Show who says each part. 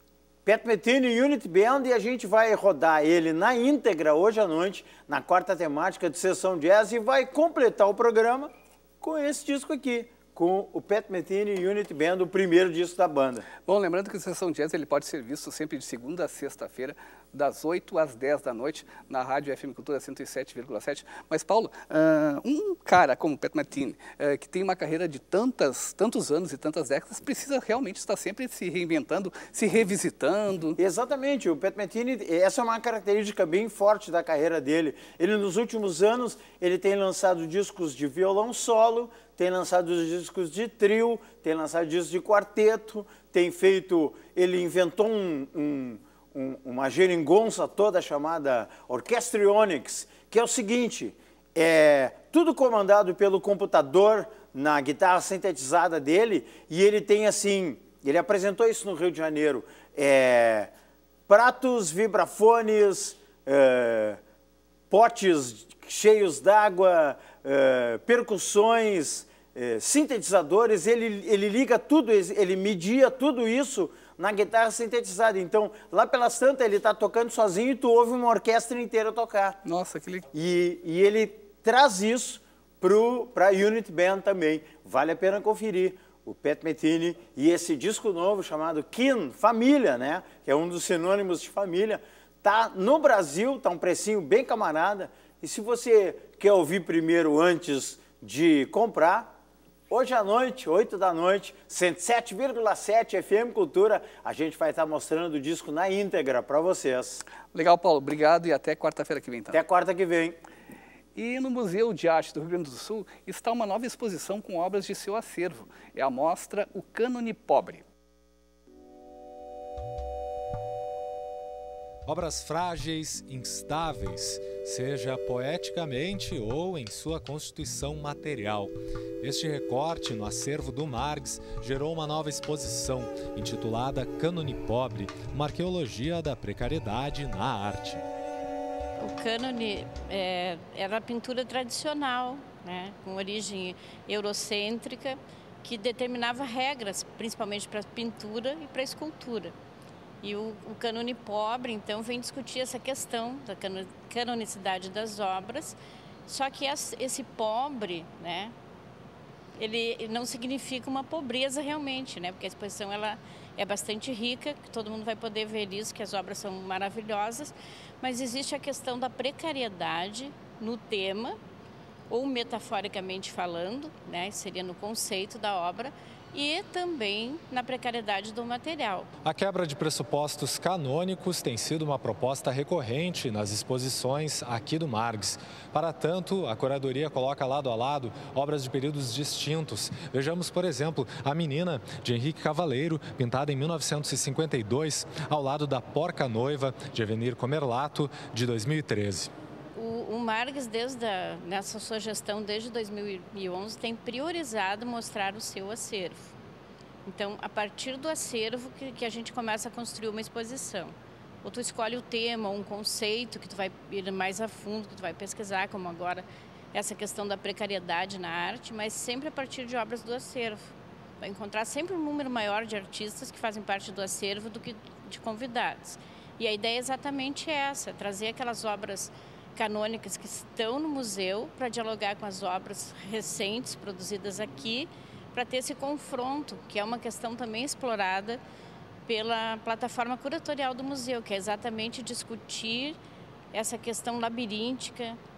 Speaker 1: Pat Metheny Unit Band e a gente vai rodar ele na íntegra hoje à noite, na quarta temática de Sessão Jazz e vai completar o programa com esse disco aqui, com o Pat Metheny Unit Band, o primeiro disco da banda.
Speaker 2: Bom, lembrando que o Sessão Jazz ele pode ser visto sempre de segunda a sexta-feira, das 8 às 10 da noite, na Rádio FM Cultura 107,7. Mas, Paulo, uh, um cara como Pat Metheny, uh, que tem uma carreira de tantas, tantos anos e tantas décadas, precisa realmente estar sempre se reinventando, se revisitando.
Speaker 1: Exatamente, o Pat Metheny, essa é uma característica bem forte da carreira dele. Ele, nos últimos anos, ele tem lançado discos de violão solo, tem lançado discos de trio, tem lançado discos de quarteto, tem feito, ele inventou um, um um, uma geringonça toda chamada Orchestrionics, que é o seguinte, é tudo comandado pelo computador na guitarra sintetizada dele, e ele tem assim, ele apresentou isso no Rio de Janeiro, é, pratos, vibrafones, é, potes cheios d'água, é, percussões, é, sintetizadores, ele, ele liga tudo, ele media tudo isso na guitarra sintetizada. Então, lá pelas tantas, ele está tocando sozinho e tu ouve uma orquestra inteira tocar.
Speaker 2: Nossa, que legal.
Speaker 1: E, e ele traz isso para a Unit Band também. Vale a pena conferir o Pat Metheny e esse disco novo chamado Kin, Família, né? Que é um dos sinônimos de família. Tá no Brasil, tá um precinho bem camarada. E se você quer ouvir primeiro antes de comprar, Hoje à noite, 8 da noite, 107,7 FM Cultura, a gente vai estar mostrando o disco na íntegra para vocês.
Speaker 2: Legal, Paulo. Obrigado e até quarta-feira que vem. Então.
Speaker 1: Até quarta que vem.
Speaker 2: E no Museu de Arte do Rio Grande do Sul está uma nova exposição com obras de seu acervo. É a mostra O Cânone Pobre.
Speaker 3: Obras frágeis, instáveis, seja poeticamente ou em sua constituição material. Este recorte no acervo do Marx gerou uma nova exposição, intitulada Cânone Pobre, uma arqueologia da precariedade na arte.
Speaker 4: O cânone é, era a pintura tradicional, né, com origem eurocêntrica, que determinava regras, principalmente para pintura e para escultura. E o, o cânone pobre, então, vem discutir essa questão da canonicidade das obras, só que esse pobre, né, ele não significa uma pobreza realmente, né, porque a exposição ela é bastante rica, todo mundo vai poder ver isso, que as obras são maravilhosas, mas existe a questão da precariedade no tema, ou metaforicamente falando, né, seria no conceito da obra, e também na precariedade do material.
Speaker 3: A quebra de pressupostos canônicos tem sido uma proposta recorrente nas exposições aqui do Margs. Para tanto, a curadoria coloca lado a lado obras de períodos distintos. Vejamos, por exemplo, A Menina, de Henrique Cavaleiro, pintada em 1952, ao lado da Porca Noiva, de Avenir Comerlato, de 2013
Speaker 4: o, Margs, desde a, nessa sua gestão desde 2011, tem priorizado mostrar o seu acervo. Então, a partir do acervo que, que a gente começa a construir uma exposição. Ou tu escolhe o tema, um conceito que tu vai ir mais a fundo, que tu vai pesquisar, como agora essa questão da precariedade na arte, mas sempre a partir de obras do acervo. Vai encontrar sempre um número maior de artistas que fazem parte do acervo do que de convidados. E a ideia é exatamente essa, trazer aquelas obras canônicas que estão no museu para dialogar com as obras recentes produzidas aqui, para ter esse confronto, que é uma questão também explorada pela plataforma curatorial do museu, que é exatamente discutir essa questão labiríntica